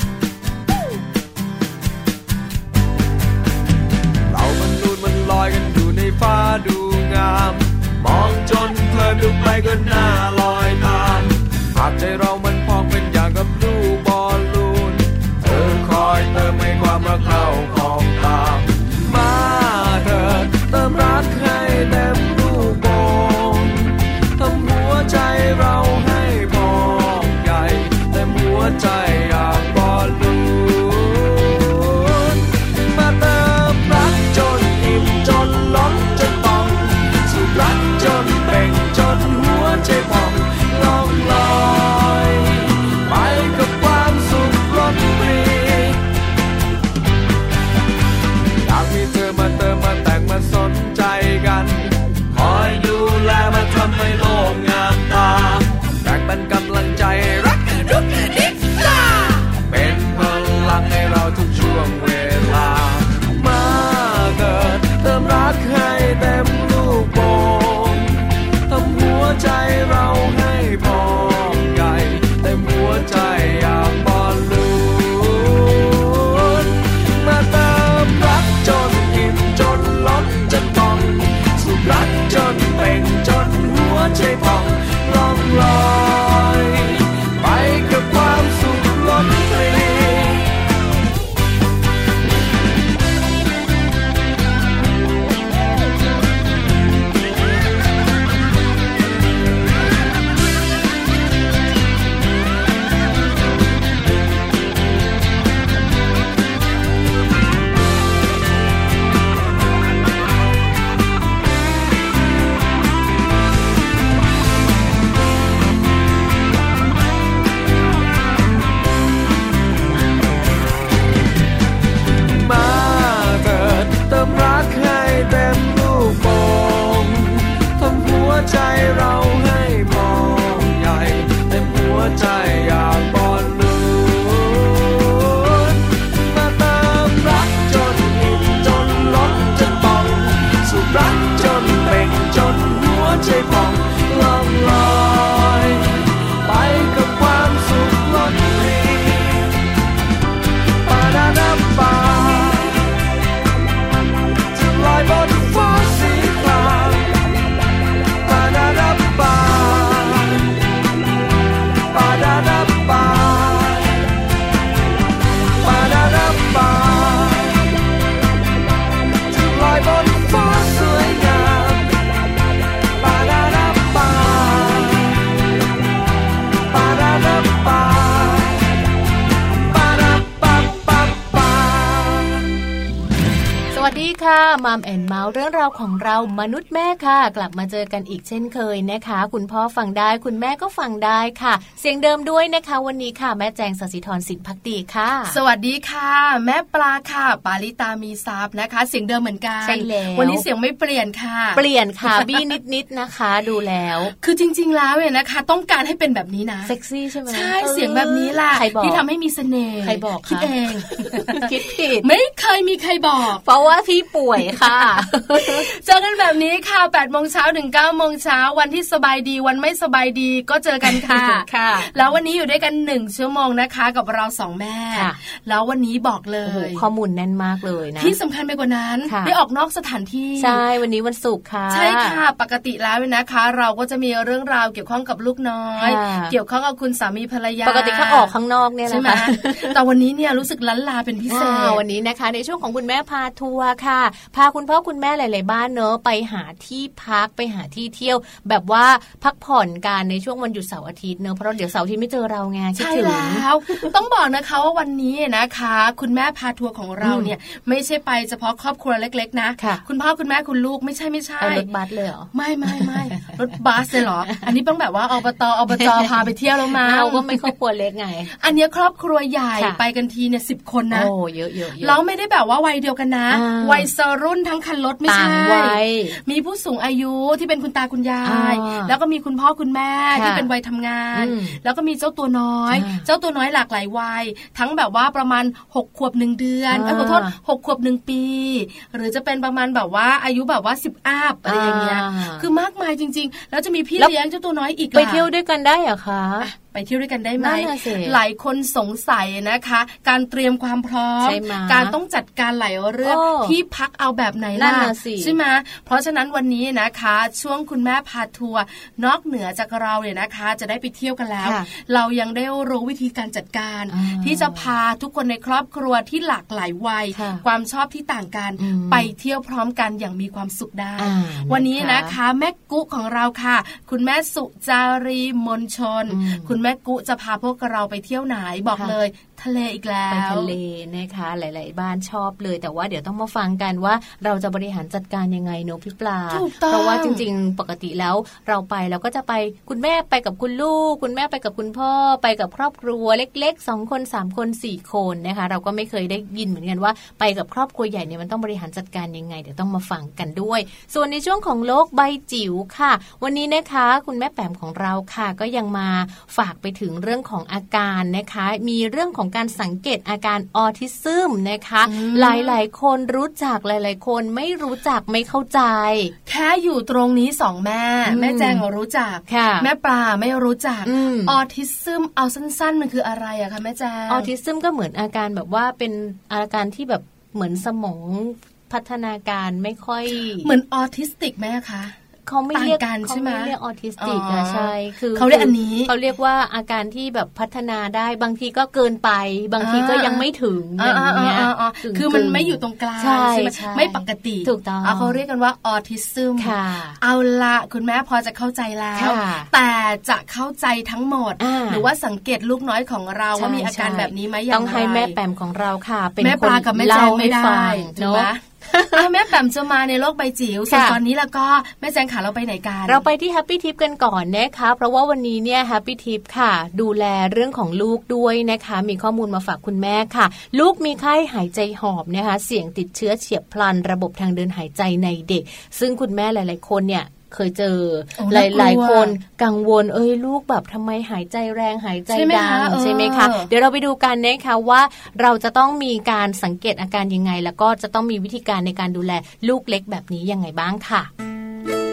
เรามันนูนมันลอยกันอยู่ในฟ้าดูงาม มองจนเธอดูไปก็น่าลอยตามหากใจเรามันพองเป็นอย่างกับลูกบอลลูน เธอคอยเติมให้ความรักเราของตาม มาเธอเติมรักให้เต็มลูกโป่งทำหัวใจเราให้พองใหญ่เต็มหัวใจอย่างบอลลูน มาเติมรักจนอิ่มจนล้นจนป่องสุดรักจนเป่งจนหัวใจป่องล่องลอยไปกับความสุขล้นปรี อยากมีเธอมาเติมมาแต่งมาสนใจกัน คอยดูแลมาทำให้โลกงามตาแบ่งเป็นกำลังใจให้รักกันรุกกันนิดลาเป็นพลังให้เราทุกช่วงเวลา มาเกิดเติมรักให้เต็มลูกโป่งทำหัวใจเราให้พองใหญ่เต็มหัวใจอย่างบอลลูน มาเติมรักจนอิ่มจนล้นจนป่อง สุดรักจนเป่งจนหัวใจป่องล่องลอยไปกับความสุขล้นปรี มาเถิดเติมรักให้เต็มลูกโป่งทำหัวใจเราให้มองใหญ่เต็มหัวใจอย่างบอลลูนมาเติมรักจนอิ่มจนล้นจนป่อง สุดรักจนเป่งจนหัวใจป่องล่องลอย ไปกับความสุขล้นปรี ปาดาดาปาจะลอยบนฟ้าสีครามปาดาดาปาปาดาดาปาปาดาดาปาจะลอยบนฟ้าสวยงามปาดาดาปาปาดาดาปา สวัสดีค่ะมัมแอนเมาส์เรื่องราวของเรามนุษย์แม่ค่ะ กลับมาเจอกันอีกเช่นเคยนะคะ คุณพ่อฟังได้คุณแม่ก็ฟังได้ค่ะ เสียงเดิมด้วยนะคะ วันนี้ค่ะแม่แจงสศิธรสินพักดีค่ะ สวัสดีค่ะ แม่ปลาค่ะ ปาลิตามีซับนะคะ เสียงเดิมเหมือนกัน ใช่แล้ว วันนี้เสียงไม่เปลี่ยนค่ะ เปลี่ยนค่ะ บี้นิดๆนะคะดูแล้ว คือจริง ๆ แล้วเนี่ยนะคะ ต้องการให้เป็นแบบนี้นะ เซ็กซี่ใช่ไหม ใช่ ออ เสียงแบบนี้ล่ะ ใครบอก ที่ทำให้มีเสน่ห์ ใครบอกคะ คิดเอง คิดผิด ไม่เคยมีใครบอก เพราะว่าพี่ป่วยค่ะ เจอกันแบบนี้ค่ะ8โมงเช้าถึง9โมงเช้าวันที่สบายดีวันไม่สบายดีก็เจอกันค่ะ ค่ะ แล้ววันนี้อยู่ด้วยกันหนึ่งชั่วโมงนะคะ กับเราสองแม่ ค่ะ แล้ววันนี้บอกเล โอ้โห ย ข้อมูลแน่นมากเลยนะ ที่สำคัญไปกว่านั้น ค่ะ ได้ออกนอกสถานที่ ใช่วันนี้วันศุกร์ค่ะ ใช่ค่ะ ปกติแล้วเนี่ยนะคะ เราก็จะมีเรื่องราวเกี่ยวข้องกับลูกน้อย ค่ะ เกี่ยวข้องกับคุณสามีภรรยา ปกติถ้าออกข้างนอกเนี่ย ใช่ นะ ไหม คะ แต่วันนี้เนี่ยรู้สึกล้านลาเป็นพิเศษ อ่าวันนี้นะคะในช่วงของคุณแม่พาทัวร์ค่ะ พาคุณพ่อคุณแม่หลาย ๆ บ้านเนอะไปหาที่พักไปหาที่เที่ยว แบบว่าพักผ่อนกันในช่วงวันหยุดเสาร์อาทิตย์เนอะเพราะเดี๋ยวเสาร์อาทิตย์ไม่เจอเราไงคิด ใช่ ถึง แล้ว ต้องบอกนะคะว่าวันนี้นะคะ คุณแม่พาทัวร์ของเรา อืม เนี่ย ไม่ใช่ไปเฉพาะครอบครัวเล็ก ๆ นะ ค่ะ ณพ่อคุณแม่คุณลูกไม่ใช่ไม่ใช่ เอารถบัสเลยเหรอ ไม่ไม่ไม่ รถบัสเลยเหรอ อันนี้ต้องแบบว่าอบตอบจพาไปเที่ยวแล้วมา เราก็ไม่ครอบครัวเล็กไง อันเนี้ยครอบครัวใหญ่ ค่ะ ไปกันทีเนี่ยสิบคนนะ โอ้เยอะเยอะเยอะ เราไม่ได้แบบว่าวัยเดียวกันนะ อ่า วัยสรุ่นทั้งคันรถไม่ ต่าง ใช่ วัย มีผู้สูงอายุที่เป็นคุณตาคุณยาย อ่า แล้วก็มีคุณพ่อคุณแม่ ค่ะ ที่เป็นวัยทำงาน อืม แล้วก็มีเจ้าตัวน้อย อ่า เจ้าตัวน้อยหลากหลายวัย ทั้งแบบว่าประมาณ6ขวบหนึ่งเดือนเอ้ยขอ่าอโทษหกขวบหนึ่งปี หรือจะเป็นประมาณแบบว่าอายุแบบว่า10อัพอะไรอย่างเงี้ย อ่า คือมากมายจริง ๆ แล้วจะมีพี่ แล้ว เลี้ยงเจ้าตัวน้อยอีก ไป ล่ะ เที่ยวด้วยกันได้เหรอคะ ไปเที่ยวด้วยกันได้ไหม นั่นน่ะสิ หลายคนสงสัยนะคะ การเตรียมความพร้อม ใช่ไหม การต้องจัดการหลายเรื่อง โอ้ ที่พักเอาแบบไหน นั่ ล่ะ นน่ะสิ ใช่ไหมเพราะฉะนั้นวันนี้นะคะ ช่วงคุณแม่พาทัวร์นอกเหนือจากเราเนี่ยนะคะ จะได้ไปเที่ยวกันแล้ว ค่ะ เรายังได้รู้วิธีการจัดการ อ่า ที่จะพาทุกคนในครอบครัวที่หลากหลายวัย ค่ะ ความชอบที่ต่างกัน อืม ไปเที่ยวพร้อมกันอย่างมีความสุขได้ อ่า วันนี้ นะ นะคะ คะ ค่ะแม่กุ๊ของเราค่ะ คุณแม่สุจารีมนชน อืม คุณแม่กุจะพาพวกเราไปเที่ยวไหนบอกเลย ทะเลอีกแล้ว ไปทะเลนะคะ หลาย ๆ บ้านชอบเลย แต่ว่าเดี๋ยวต้องมาฟังกันว่าเราจะบริหารจัดการยังไงเนอะพี่ปลา ถูกต้อง เพราะว่าจริง ๆ ปกติแล้วเราไปเราก็จะไปคุณแม่ไปกับคุณลูก คุณแม่ไปกับคุณพ่อ ไปกับครอบครัวเล็ก ๆ 2 คน 3 คน 4 คนนะคะ เราก็ไม่เคยได้ยินเหมือนกันว่าไปกับครอบครัวใหญ่เนี่ยมันต้องบริหารจัดการยังไง เดี๋ยวต้องมาฟังกันด้วย ส่วนในช่วงของโลกใบจิ๋วค่ะ วันนี้นะคะ คุณแม่แปมของเราค่ะ ก็ยังมาฝากไปถึงเรื่องของอาการนะคะ มีเรื่องของการสังเกตอาการออทิซึมนะคะ หลาย ๆ คนรู้จักหลาย ๆ คนไม่รู้จักไม่เข้าใจ แค่อยู่ตรงนี้สองแม่ อืม แม่แจงรู้จัก ค่ะ แม่ปลาไม่รู้จัก อืม ออทิซึมเอาสั้นๆ มันคืออะไรอะคะแม่แจง ออทิซึมก็เหมือนอาการแบบว่าเป็นอาการที่แบบเหมือนสมองพัฒนาการไม่ค่อย เหมือนออทิสติกไหมอะคะ เขาไม่เรียก ต่างกันใช่ไหม เขาเรียกออทิสติก อ๋อ อะใช่คือ เขาเรียกอันนี้ เขาเรียกว่าอาการที่แบบพัฒนาได้บางทีก็เกินไป บางทีก็ อ่ายั ยังไม่ถึงอ อ่า ย่างเงี้ย อ่าอ่า ถึง คือมัน ถึ ไม่อยู่ตรงกลาง ใช่ ไหม ใช่ ไม่ปกติ ถูกต้อง ะเขาเรียกกันว่าออทิซึม ค่ะ เอาละคุณแม่พอจะเข้าใจแล้ว ค่ะ แต่จะเข้าใจทั้งหมด อ่า หรือว่าสังเกตลูกน้อยของเรา ใช่ ว่ามีอาการ ใช่ แบบนี้ไหมอย่างไร ต้องให้แม่แปมของเราค่ะ เป็น แม่ ค ป น ลากับแม่แจ เล่าง ให้ ไม่ได้ ฟัง ถูกไหม เนาะ อ่ะแม่แปมจะมาในโลกใบจิ๋วส่วน ค่ะ ตอนนี้แล้วก็แม่แจงขาเราไปไหนกัน เราไปที่แฮปปี้ทิปกันก่อนนะคะ เพราะว่าวันนี้เนี่ยแฮปปี้ทิปค่ะ ดูแลเรื่องของลูกด้วยนะคะ มีข้อมูลมาฝากคุณแม่ค่ะ ลูกมีไข้หายใจหอบนะคะ เสี่ยงติดเชื้อเฉียบพลัน ระบบทางเดินหายใจในเด็ก ซึ่งคุณแม่หลาย ๆ คนเนี่ยเคยเจอ หลาย ๆ คนกังวลเอ้ยลูกแบบทำไมหายใจแรงหายใจดังใช่ไหมคะ เดี๋ยวเราไปดูกันนะคะว่าเราจะต้องมีการสังเกตอาการยังไง แล้วก็จะต้องมีวิธีการในการดูแลลูกเล็กแบบนี้ยังไงบ้างค่ะ